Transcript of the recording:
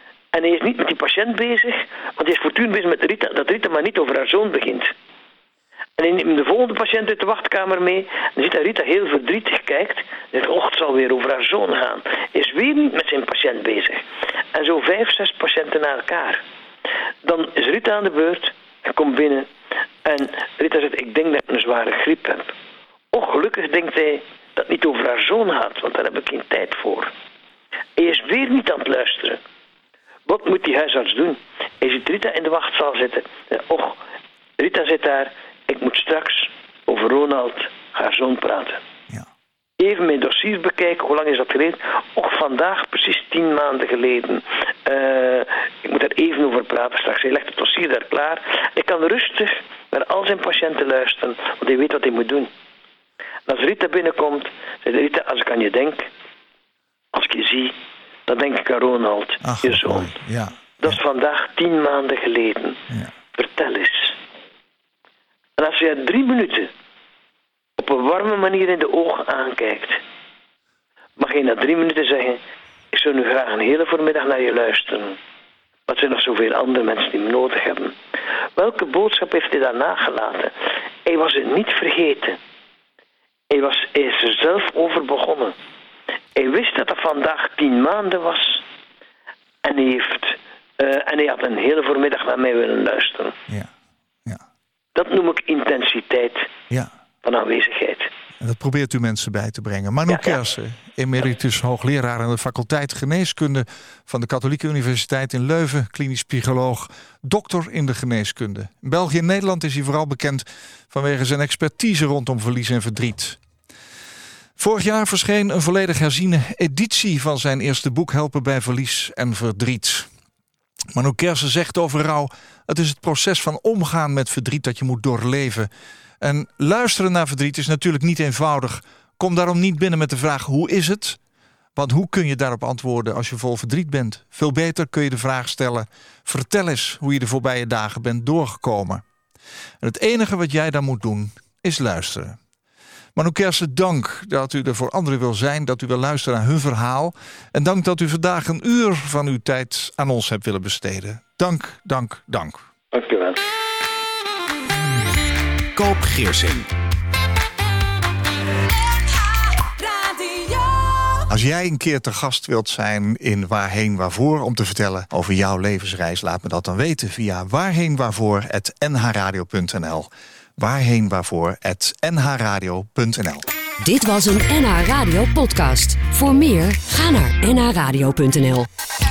en hij is niet met die patiënt bezig, want hij is voortdurend bezig met Rita, dat Rita maar niet over haar zoon begint. En hij neemt de volgende patiënt uit de wachtkamer mee. En dan ziet dat Rita heel verdrietig kijkt. En zegt, het zal weer over haar zoon gaan. Is weer niet met zijn patiënt bezig. En zo vijf, zes patiënten na elkaar. Dan is Rita aan de beurt en komt binnen. En Rita zegt, ik denk dat ik een zware griep heb. Oh, gelukkig denkt hij dat niet over haar zoon gaat, want daar heb ik geen tijd voor. Hij is weer niet aan het luisteren. Wat moet die huisarts doen? Hij ziet Rita in de wachtzaal zitten. Och, Rita zit daar. Ik moet straks over Ronald, haar zoon, praten. Ja. Even mijn dossier bekijken. Hoe lang is dat geleden? Och, vandaag precies tien maanden geleden. Uh, ik moet daar even over praten straks. Hij legt het dossier daar klaar. Ik kan rustig naar al zijn patiënten luisteren, want hij weet wat hij moet doen. Als Rita binnenkomt, zegt Rita, als ik aan je denk, als ik je zie, dan denk ik aan Ronald, Ach, je zoon. Ja, dat is vandaag tien maanden geleden. Ja. Vertel eens. En als je drie minuten op een warme manier in de ogen aankijkt, mag je na drie minuten zeggen, ik zou nu graag een hele voormiddag naar je luisteren. Wat zijn nog zoveel andere mensen die me nodig hebben? Welke boodschap heeft hij daar nagelaten? Hij was het niet vergeten. Hij, was, hij is er zelf over begonnen. Hij wist dat het vandaag tien maanden was. En hij, heeft, uh, en hij had een hele voormiddag naar mij willen luisteren. Ja. ja. Dat noem ik intensiteit ja. van aanwezigheid. En dat probeert u mensen bij te brengen. Manu Ja. Kersen, emeritus hoogleraar aan de faculteit geneeskunde van de Katholieke Universiteit in Leuven, klinisch psycholoog, dokter in de geneeskunde. In België en Nederland is hij vooral bekend vanwege zijn expertise rondom verlies en verdriet. Vorig jaar verscheen een volledig herziene editie van zijn eerste boek Helpen bij verlies en verdriet. Manu Kersen zegt over rouw: het is het proces van omgaan met verdriet dat je moet doorleven. En luisteren naar verdriet is natuurlijk niet eenvoudig. Kom daarom niet binnen met de vraag: hoe is het? Want hoe kun je daarop antwoorden als je vol verdriet bent? Veel beter kun je de vraag stellen: vertel eens hoe je de voorbije dagen bent doorgekomen. En het enige wat jij dan moet doen is luisteren. Manu Kersen, dank dat u er voor anderen wil zijn, dat u wil luisteren naar hun verhaal. En dank dat u vandaag een uur van uw tijd aan ons hebt willen besteden. Dank, dank, dank. Dank u wel. Koop Geersing. Als jij een keer te gast wilt zijn in Waarheen Waarvoor om te vertellen over jouw levensreis, laat me dat dan weten via waarheenwaarvoor.nhradio.nl. Waarheenwaarvoor.nhradio.nl. Dit was een NH Radio podcast. Voor meer, ga naar nhradio.nl.